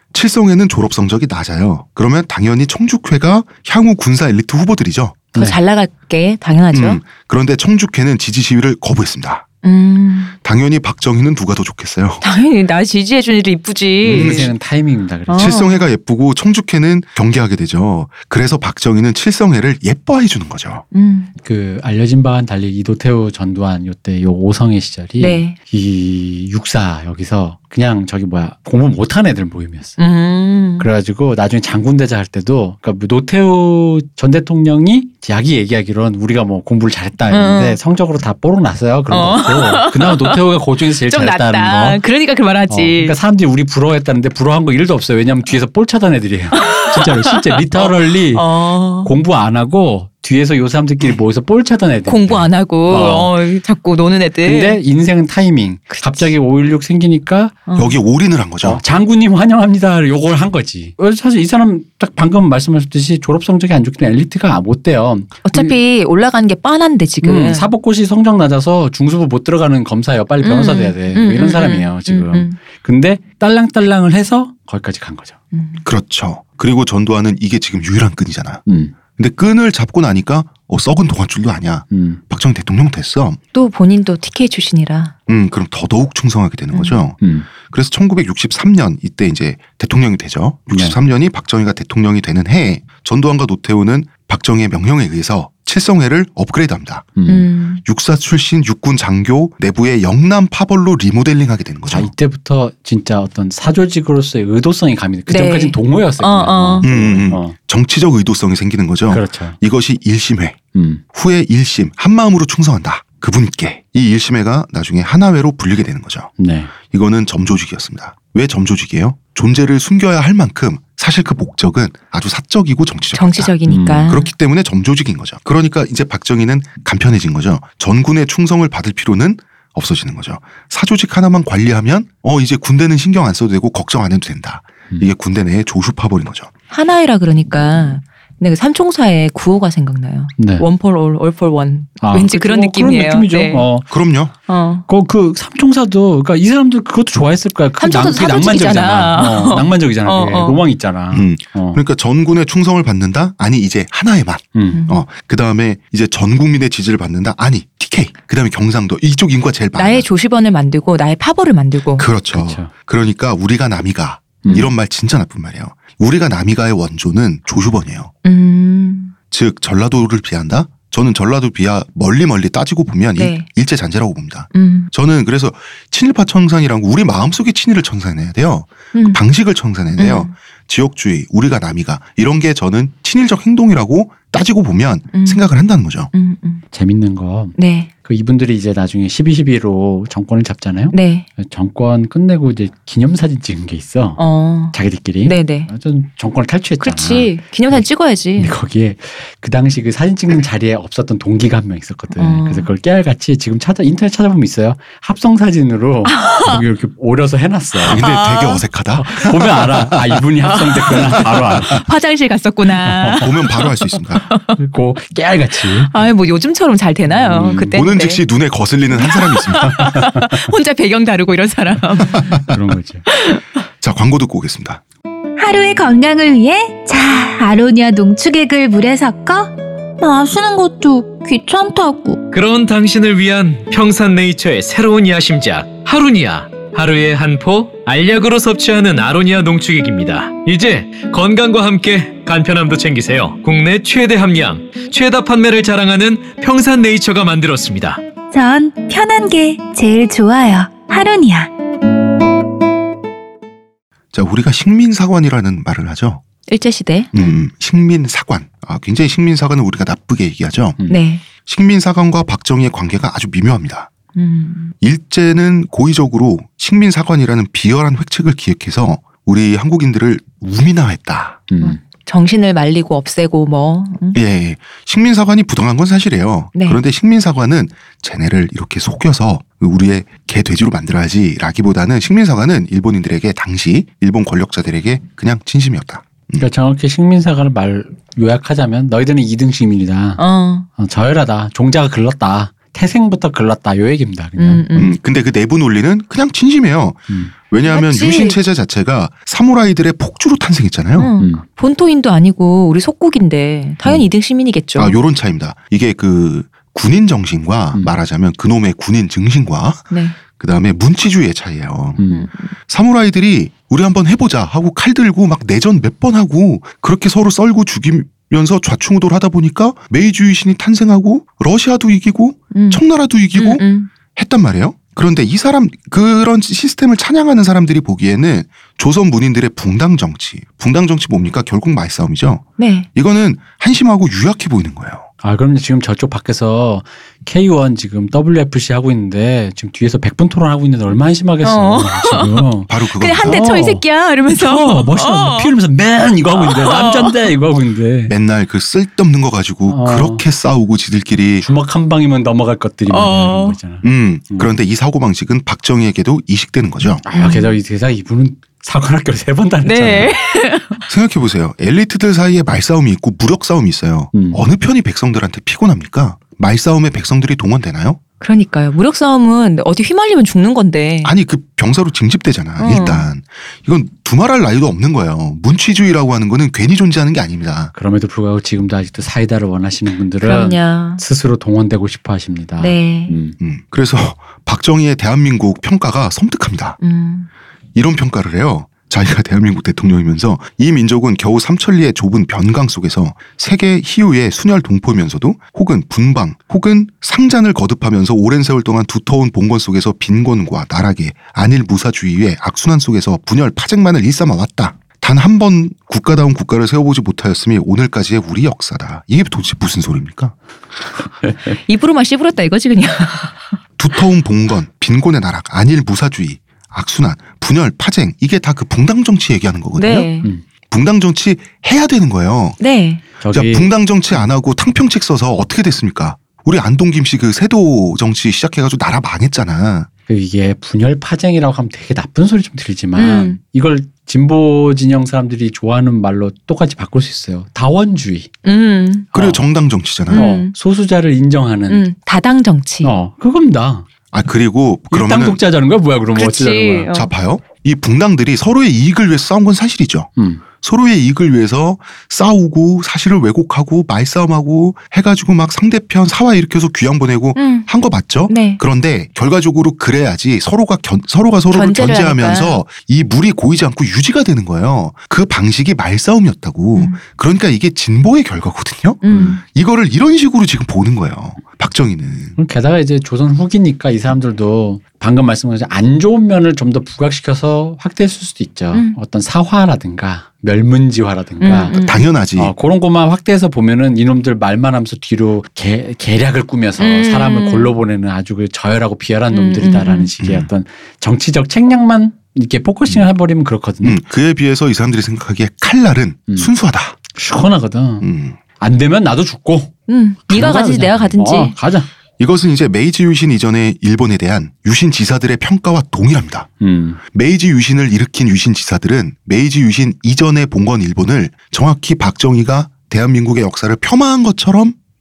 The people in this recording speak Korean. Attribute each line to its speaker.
Speaker 1: 칠성회는 졸업 성적이 낮아요. 그러면 당연히 청주회가 향후 군사 엘리트 후보들이죠.
Speaker 2: 더
Speaker 3: 네.
Speaker 2: 잘 나갈게 당연하죠.
Speaker 1: 음, 그런데 청주회는 지지 시위를 거부했습니다.
Speaker 2: 음.
Speaker 1: 당연히 박정희는 누가 더 좋겠어요.
Speaker 2: 당연히 나 지지해 준 일이 이쁘지.
Speaker 3: 인생은 타이밍입니다. 그래서
Speaker 2: 예. 어.
Speaker 1: 칠성회가 예쁘고 청주회는 경계하게 되죠. 그래서 박정희는 칠성회를 예뻐해 주는 거죠.
Speaker 2: 음.
Speaker 3: 그 알려진 바와는 달리 이도태우 전두환 요때 요 오성의 시절이
Speaker 2: 네.
Speaker 3: 이 육사 여기서 그냥 저기 뭐야 공부 못한 애들 모임이었어. 요
Speaker 2: 음.
Speaker 3: 그래가지고 나중에 장군대자 할 때도 그러니까 노태우 전 대통령이 자기 얘기하기로는 우리가 뭐 공부를 잘했다 했는데
Speaker 2: 음. 성적으로
Speaker 3: 성적으로 다 뽀록났어요 그런
Speaker 2: 어.
Speaker 3: 거 그나마 노태우가 그 중에서 제일
Speaker 2: 좀
Speaker 3: 잘했다는
Speaker 2: 낫다.
Speaker 3: 거.
Speaker 2: 그러니까 그
Speaker 3: 어,
Speaker 2: 말하지.
Speaker 3: 그러니까 사람들이 우리 부러워했다는데 부러워한 거 1도 없어요. 왜냐하면 뒤에서 볼 차단 애들이에요. 진짜로 실제 리터럴리
Speaker 2: 어.
Speaker 3: 공부 안 하고 뒤에서 요 사람들끼리 모여서 볼 차던 애들.
Speaker 2: 공부 안 하고
Speaker 3: 네. 어.
Speaker 2: 어, 자꾸 노는 애들.
Speaker 3: 근데 인생은 타이밍.
Speaker 2: 그치.
Speaker 3: 갑자기 5.16 생기니까
Speaker 2: 어.
Speaker 1: 여기 올인을 한 거죠.
Speaker 3: 어, 장군님 환영합니다. 요걸 한 거지. 사실 이 사람 딱 방금 말씀하셨듯이 졸업 성적이 안 좋기 때문에 엘리트가 못 돼요.
Speaker 2: 어차피 올라가는 게 뻔한데 지금.
Speaker 3: 그 음, 사법고시 성적 낮아서 중수부 못 들어가는 검사예요. 빨리 변호사
Speaker 2: 음,
Speaker 3: 돼야 돼.
Speaker 2: 음,
Speaker 3: 뭐 이런
Speaker 2: 음,
Speaker 3: 사람이에요
Speaker 2: 음,
Speaker 3: 지금.
Speaker 2: 음,
Speaker 3: 근데 딸랑딸랑을 해서 거기까지 간 거죠.
Speaker 2: 음.
Speaker 1: 그렇죠. 그리고 전두환은 이게 지금 유일한 끈이잖아.
Speaker 3: 음,
Speaker 1: 근데 끈을 잡고 나니까 어, 썩은 동아줄도 아니야.
Speaker 3: 음,
Speaker 1: 박정희 대통령 됐어.
Speaker 2: 또 본인도 TK 출신이라.
Speaker 1: 음, 그럼 더더욱 충성하게 되는
Speaker 2: 음.
Speaker 1: 거죠.
Speaker 3: 음.
Speaker 1: 그래서 1963년 이때 이제 대통령이 되죠.
Speaker 3: 네.
Speaker 1: 63년이 박정희가 대통령이 되는 해에 전두환과 노태우는 박정희의 명령에 의해서 칠성회를 업그레이드합니다.
Speaker 3: 음.
Speaker 2: 음.
Speaker 1: 육사 출신 육군 장교 내부의 영남 파벌로 리모델링하게 되는
Speaker 3: 자,
Speaker 1: 거죠.
Speaker 3: 아, 이때부터 진짜 어떤 사조직으로서의 의도성이 가미돼.
Speaker 2: 네.
Speaker 3: 그전까지는 동호였어요.
Speaker 2: 어, 어.
Speaker 1: 음, 음, 음.
Speaker 3: 어,
Speaker 1: 정치적 의도성이 생기는 거죠.
Speaker 3: 그렇죠.
Speaker 1: 이것이 일심회
Speaker 3: 음.
Speaker 1: 후에 일심 한마음으로 충성한다. 그분께 이일심회가 나중에 하나회로 불리게 되는 거죠.
Speaker 3: 네.
Speaker 1: 이거는 점조직이었습니다. 왜 점조직이에요? 존재를 숨겨야 할 만큼 사실 그 목적은 아주 사적이고 정치적이다. 음,
Speaker 2: 정치적이니까.
Speaker 1: 그렇기 때문에 점조직인 거죠. 그러니까 이제 박정희는 간편해진 거죠. 전군의 충성을 받을 필요는 없어지는 거죠. 사조직 하나만 관리하면 어 이제 군대는 신경 안 써도 되고 걱정 안 해도 된다.
Speaker 3: 음.
Speaker 1: 이게 군대 내에 조슈파벌인 거죠.
Speaker 2: 하나이라 그러니까. 근데 그 삼총사의 구호가 생각나요.
Speaker 3: 네.
Speaker 2: 원 for all, all for one.
Speaker 3: 아,
Speaker 2: 뭐, 왠지 그런 느낌이에요.
Speaker 3: 그런 느낌이죠.
Speaker 2: 네.
Speaker 3: 어.
Speaker 1: 그럼요.
Speaker 2: 어.
Speaker 3: 그, 그 삼총사도 그러니까 이 사람도 그것도 좋아했을 거야. 그
Speaker 2: 삼총사도
Speaker 3: 그게
Speaker 2: 사조직이잖아.
Speaker 3: 낭만적이잖아. 어, 낭만적이잖아.
Speaker 2: 어,
Speaker 3: 그게.
Speaker 2: 어.
Speaker 3: 로망 있잖아.
Speaker 1: 음.
Speaker 3: 어.
Speaker 1: 그러니까 전군의 충성을 받는다? 아니 이제 하나에만.
Speaker 3: 음.
Speaker 2: 음.
Speaker 1: 어. 그다음에 이제 전 국민의 지지를 받는다? 아니 TK. 그다음에 경상도 이쪽 인구가 제일 많아.
Speaker 2: 나의 조시번을 만들고 나의 파벌을 만들고.
Speaker 1: 그렇죠.
Speaker 3: 그렇죠.
Speaker 1: 그러니까 우리가 남이가
Speaker 3: 음.
Speaker 1: 이런 말 진짜 나쁜 말이에요. 우리가 남이가의 원조는 조슈번이에요.
Speaker 2: 음.
Speaker 1: 즉 전라도를 비한다. 저는 전라도 비하 멀리 멀리 따지고 보면 일-
Speaker 2: 네.
Speaker 1: 일제 잔재라고 봅니다.
Speaker 2: 음.
Speaker 1: 저는 그래서 친일파 청산이란 거 우리 마음속에 친일을 청산해야 돼요.
Speaker 2: 음.
Speaker 1: 방식을 청산해야 돼요.
Speaker 2: 음.
Speaker 1: 지역주의, 우리가 남이가 이런 게 저는 친일적 행동이라고 따지고 보면
Speaker 2: 음.
Speaker 1: 생각을 한다는 거죠.
Speaker 2: 음, 음.
Speaker 3: 재밌는 거.
Speaker 2: 네.
Speaker 3: 그 이분들이 이제 나중에 12.12로 정권을 잡잖아요.
Speaker 2: 네.
Speaker 3: 정권 끝내고 이제 기념사진 찍은 게 있어.
Speaker 2: 어.
Speaker 3: 자기들끼리.
Speaker 2: 네, 네.
Speaker 3: 완전 정권을 탈취했잖아.
Speaker 2: 그렇지. 기념사진 찍어야지.
Speaker 3: 근데 거기에 그 당시 그 사진 찍는 자리에 없었던 동기가 한 명 있었거든.
Speaker 2: 어.
Speaker 3: 그래서 그걸 깨알같이 지금 찾아 인터넷 찾아보면 있어요. 합성 사진으로 거기 이렇게 오려서 해놨어.
Speaker 1: 근데
Speaker 2: 아.
Speaker 1: 되게 어색하다.
Speaker 3: 보면 알아. 아 이분이 합성됐구나. 바로 알아.
Speaker 2: 화장실 갔었구나.
Speaker 1: 보면 바로 알 수 있습니다.
Speaker 3: 그리고 깨알같이.
Speaker 2: 아이 뭐 요즘처럼 잘 되나요?
Speaker 3: 음,
Speaker 2: 그때
Speaker 1: 보는
Speaker 2: 그때.
Speaker 1: 즉시 눈에 거슬리는 한 사람이 있습니다.
Speaker 2: 혼자 배경 다루고 이런 사람.
Speaker 3: 그런 거지.
Speaker 1: 자 광고 듣고 오겠습니다.
Speaker 4: 하루의 건강을 위해 자 아로니아 농축액을 물에 섞어 마시는 것도 귀찮다고
Speaker 5: 그런 당신을 위한 평산네이처의 새로운 야심작 하루니아 하루에 한 포 알약으로 섭취하는 아로니아 농축액입니다. 이제 건강과 함께 간편함도 챙기세요. 국내 최대 함량, 최다 판매를 자랑하는 평산네이처가 만들었습니다.
Speaker 4: 전 편한 게 제일 좋아요 하루니아
Speaker 1: 자 우리가 식민사관이라는 말을 하죠.
Speaker 2: 일제 시대.
Speaker 1: 음, 식민사관. 아, 굉장히 식민사관은 우리가 나쁘게 얘기하죠.
Speaker 3: 음.
Speaker 2: 네.
Speaker 1: 식민사관과 박정희의 관계가 아주 미묘합니다.
Speaker 2: 음.
Speaker 1: 일제는 고의적으로 식민사관이라는 비열한 획책을 기획해서 우리 한국인들을 우민화했다.
Speaker 3: 음.
Speaker 2: 정신을 말리고 없애고 뭐. 음.
Speaker 1: 예, 예, 식민사관이 부당한 건 사실이에요.
Speaker 2: 네.
Speaker 1: 그런데 식민사관은 쟤네를 이렇게 속여서 우리의 개 돼지로 만들어야지라기보다는 식민사관은 일본인들에게 당시 일본 권력자들에게 그냥 진심이었다.
Speaker 3: 그러니까 정확히 식민사관을 말 요약하자면 너희들은 2등 식민이다.
Speaker 2: 어,
Speaker 3: 어, 저열하다. 종자가 글렀다. 태생부터 글렀다. 요 얘기입니다. 그냥.
Speaker 2: 음, 음.
Speaker 1: 음, 근데 그 내부 논리는 그냥 진심이에요.
Speaker 3: 음.
Speaker 1: 왜냐하면
Speaker 2: 맞지.
Speaker 1: 유신 체제 자체가 사무라이들의 폭주로 탄생했잖아요.
Speaker 2: 어,
Speaker 3: 음.
Speaker 2: 본토인도 아니고 우리 속국인데 당연히 이등 시민이겠죠.
Speaker 1: 아, 요런 차이입니다. 이게 그 군인 정신과
Speaker 3: 음.
Speaker 1: 말하자면 그놈의 군인 증신과
Speaker 2: 네.
Speaker 1: 그다음에 문치주의의 차이예요.
Speaker 3: 음.
Speaker 1: 사무라이들이 우리 한번 해보자 하고 칼 들고 막 내전 몇 번 하고 그렇게 서로 썰고 죽이면서 좌충우돌 하다 보니까 메이주의 신이 탄생하고 러시아도 이기고
Speaker 2: 음.
Speaker 1: 청나라도 이기고
Speaker 2: 음, 음.
Speaker 1: 했단 말이에요. 그런데 이 사람 그런 시스템을 찬양하는 사람들이 보기에는 조선 문인들의 붕당 정치, 붕당 정치 뭡니까? 결국 말싸움이죠.
Speaker 2: 네.
Speaker 1: 이거는 한심하고 유약해 보이는 거예요.
Speaker 3: 아, 그럼 지금 저쪽 밖에서 K1 지금 WFC 하고 있는데 지금 뒤에서 100분 토론하고 있는데 얼마나 한심하겠어.
Speaker 2: 어.
Speaker 3: 지금.
Speaker 1: 바로 그거.
Speaker 2: 그냥 한 대 쳐 이
Speaker 3: 어.
Speaker 2: 새끼야 이러면서.
Speaker 1: 아,
Speaker 2: 어.
Speaker 3: 어, 멋있어. 피 흘리면서 맨 이거 하고 있는데 남잔데 이거 하고 있는데
Speaker 1: 맨날 그 쓸데없는 거 가지고
Speaker 3: 어.
Speaker 1: 그렇게 싸우고 지들끼리
Speaker 3: 주먹 한 방이면 넘어갈 것들이 많이
Speaker 2: 어.
Speaker 3: 이런 거 있잖아.
Speaker 1: 음,
Speaker 3: 음.
Speaker 1: 그런데 이 사고 방식은 박정희에게도 이식되는 거죠.
Speaker 3: 아, 게다가 이 대사 이분은 사관학교를 세 번 다녔잖아.
Speaker 2: 네.
Speaker 1: 생각해 보세요. 엘리트들 사이에 말싸움이 있고 무력 싸움이 있어요.
Speaker 3: 음.
Speaker 1: 어느 편이 백성들한테 피곤합니까? 말싸움에 백성들이 동원되나요?
Speaker 2: 그러니까요. 무력 싸움은 어디 휘말리면 죽는 건데.
Speaker 1: 아니 그 병사로 징집되잖아.
Speaker 2: 어.
Speaker 1: 일단 이건 두말할 나위도 없는 거예요. 문치주의라고 하는 거는 괜히 존재하는 게 아닙니다.
Speaker 3: 그럼에도 불구하고 지금도 아직도 사이다를 원하시는 분들은
Speaker 1: 그러니까.
Speaker 2: 그럼요.
Speaker 3: 스스로 동원되고 싶어 하십니다.
Speaker 2: 네.
Speaker 3: 음.
Speaker 1: 음, 그래서 박정희의 대한민국 평가가 섬뜩합니다.
Speaker 2: 음.
Speaker 1: 이런 평가를 해요. 자기가 대한민국 대통령이면서 이 민족은 겨우 삼천리의 좁은 변강 속에서 세계 희유의 순혈 동포면서도 혹은 분방 혹은 상잔을 거듭하면서 오랜 세월 동안 두터운 봉건 속에서 빈곤과 나락의 안일 무사주의의 악순환 속에서 분열 파쟁만을 일삼아 왔다. 단 한 번 국가다운 국가를 세워보지 못하였음이 오늘까지의 우리 역사다. 이게 도대체 무슨 소리입니까?
Speaker 2: 입으로만 씨부렸다 이거지 그냥.
Speaker 1: 두터운 봉건, 빈곤의 나락, 안일 무사주의, 악순환, 분열, 파쟁 이게 다 그 붕당 정치 얘기하는 거거든요. 음.
Speaker 2: 네.
Speaker 1: 붕당 정치 해야 되는 거예요.
Speaker 2: 네.
Speaker 1: 자,
Speaker 3: 저기
Speaker 1: 붕당 정치 안 하고 탕평책 써서 어떻게 됐습니까? 우리 안동 김씨 그 세도 정치 시작해가지고 나라 망했잖아.
Speaker 3: 그 이게 분열 파쟁이라고 하면 되게 나쁜 소리 좀 들리지만
Speaker 2: 음.
Speaker 3: 이걸 진보 진영 사람들이 좋아하는 말로 똑같이 바꿀 수 있어요. 다원주의.
Speaker 2: 음.
Speaker 1: 그리고
Speaker 3: 어.
Speaker 1: 정당 정치잖아요.
Speaker 3: 어,
Speaker 2: 음.
Speaker 3: 소수자를 인정하는.
Speaker 2: 음. 다당 정치.
Speaker 3: 어, 그겁니다.
Speaker 1: 아 그리고
Speaker 3: 일당
Speaker 1: 그러면
Speaker 3: 독자자는 거야 뭐야 그럼 어쩌자는
Speaker 2: 그렇지.
Speaker 3: 거야.
Speaker 2: 어.
Speaker 1: 자 봐요. 이 붕당들이 서로의 이익을 위해 서 싸운 건 사실이죠.
Speaker 3: 음.
Speaker 1: 서로의 이익을 위해서 싸우고 사실을 왜곡하고 말싸움하고 해가지고 막 상대편 사화 일으켜서 귀양 보내고
Speaker 2: 음.
Speaker 1: 한 거 맞죠?
Speaker 2: 네.
Speaker 1: 그런데 결과적으로 그래야지 서로가 견, 서로가 서로를
Speaker 2: 견제를
Speaker 1: 견제하면서 이 물이 고이지 않고 유지가 되는 거예요. 그 방식이 말싸움이었다고.
Speaker 2: 음.
Speaker 1: 그러니까 이게 진보의 결과거든요.
Speaker 2: 음.
Speaker 1: 이거를 이런 식으로 지금 보는 거예요. 박정희는.
Speaker 3: 그럼 게다가 이제 조선 후기니까 이 사람들도 방금 말씀하신 안 좋은 면을 좀 더 부각시켜서 확대했을 수도 있죠.
Speaker 2: 음.
Speaker 3: 어떤 사화라든가 멸문지화라든가
Speaker 2: 음, 음.
Speaker 1: 아, 그 당연하지.
Speaker 3: 어, 그런 것만 확대해서 보면은 이놈들 말만 하면서 뒤로 개, 계략을 꾸며서
Speaker 2: 음.
Speaker 3: 사람을 골로 보내는 아주 그 저열하고 비열한
Speaker 2: 음,
Speaker 3: 놈들이다라는
Speaker 2: 음, 음.
Speaker 3: 식의
Speaker 1: 음.
Speaker 3: 어떤 정치적 책략만 이렇게 포커싱을 해버리면 그렇거든요.
Speaker 1: 음, 그에 비해서 이 사람들이 생각하기에 칼날은
Speaker 3: 음.
Speaker 1: 순수하다.
Speaker 3: 시원하거든.
Speaker 1: 음.
Speaker 3: 안 되면 나도 죽고.
Speaker 2: 음. 네가
Speaker 3: 간다,
Speaker 2: 가든지
Speaker 3: 그냥.
Speaker 2: 내가 가든지.
Speaker 3: 어, 가자.
Speaker 1: 이것은 이제 메이지 유신 이전의 일본에 대한 유신 지사들의 평가와 동일합니다.
Speaker 3: 음.
Speaker 1: 메이지 유신을 일으킨 유신 지사들은 메이지 유신 이전의 봉건 일본을 정확히 박정희가 대한민국의 역사를 폄하한 것처럼